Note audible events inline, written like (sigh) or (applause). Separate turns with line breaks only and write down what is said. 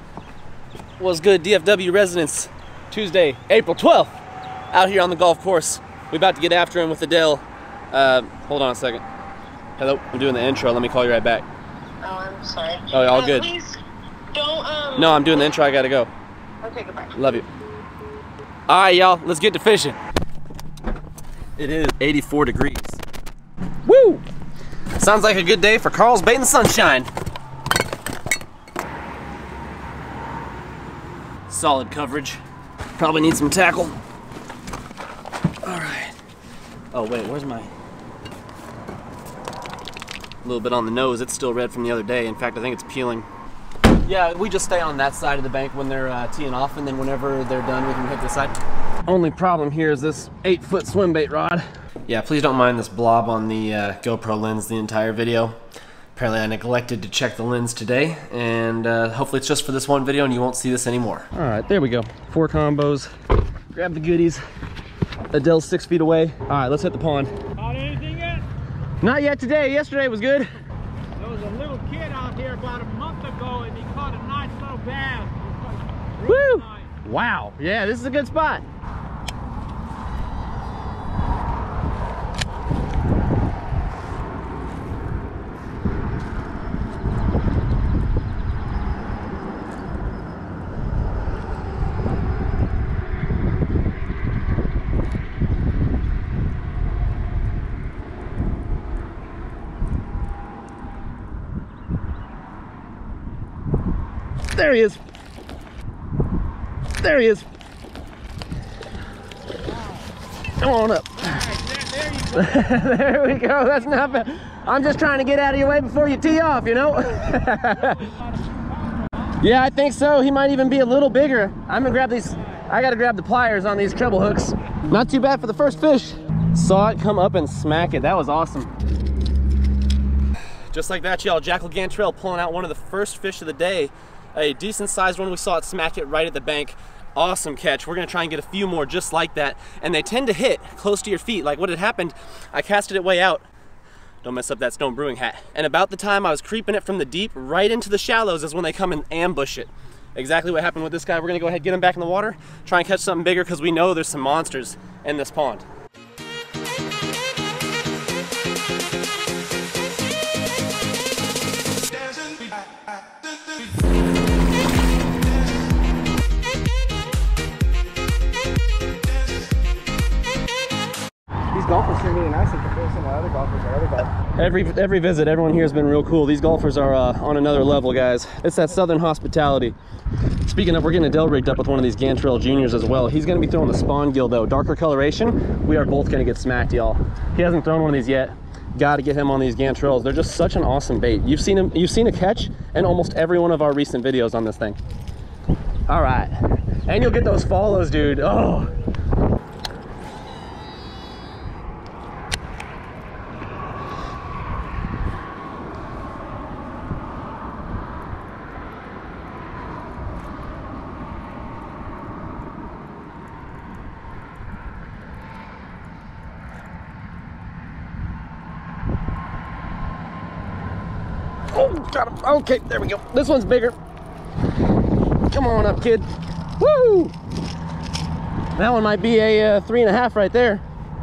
Was good, DFW residents. Tuesday, April 12th, out here on the golf course. We about to get after him with Edel. Uh, hold on a second. Hello, I'm doing the intro. Let me call you right back.
Oh, I'm sorry.
Oh, all
Uh,
good.
Please don't. Um,
No, I'm doing the intro. I gotta go.
Okay, goodbye.
Love you. All right, y'all, let's get to fishing. It is 84 degrees. Sounds like a good day for Karl's Bait and Sunshine. Solid coverage. Probably need some tackle. All right. Oh, wait, where's my. A little bit on the nose. It's still red from the other day. In fact, I think it's peeling. Yeah, we just stay on that side of the bank when they're uh, teeing off, and then whenever they're done, we can hit this side. Only problem here is this eight foot swim bait rod. Yeah, please don't mind this blob on the uh, GoPro lens the entire video. Apparently I neglected to check the lens today, and uh, hopefully it's just for this one video and you won't see this anymore. All right, there we go. Four combos. Grab the goodies. Edel's six feet away. All right, let's hit the pond.
Caught anything yet?
Not yet today. Yesterday was good.
There was a little kid out here about a month ago and he caught a nice little bass. It
Woo!
nice.
Wow. Yeah, this is a good spot. There he is. There he is. Come on up. (laughs) there we go. That's not bad. I'm just trying to get out of your way before you tee off, you know? (laughs) yeah, I think so. He might even be a little bigger. I'm gonna grab these. I gotta grab the pliers on these treble hooks. Not too bad for the first fish. Saw it come up and smack it. That was awesome. Just like that, y'all, Jackall Gantarel pulling out one of the first fish of the day. A decent sized one. We saw it smack it right at the bank. Awesome catch. We're gonna try and get a few more just like that. And they tend to hit close to your feet. Like what had happened, I casted it way out. Don't mess up that Stone Brewing hat. And about the time I was creeping it from the deep right into the shallows is when they come and ambush it. Exactly what happened with this guy. We're gonna go ahead get him back in the water, try and catch something bigger because we know there's some monsters in this pond.
Golfers seem really nice in comparison to other golfers other golfers.
Every every visit, everyone here has been real cool. These golfers are uh, on another level, guys. It's that Southern hospitality. Speaking of, we're getting Edel rigged up with one of these Gantarel Juniors as well. He's going to be throwing the Spawn Gill though. Darker coloration. We are both going to get smacked, y'all. He hasn't thrown one of these yet. Got to get him on these Gantarels. They're just such an awesome bait. You've seen him. You've seen a catch in almost every one of our recent videos on this thing. All right, and you'll get those follows, dude. Oh. Oh, got him. Okay, there we go. This one's bigger. Come on up, kid. Woo! That one might be a uh, three and a half right there.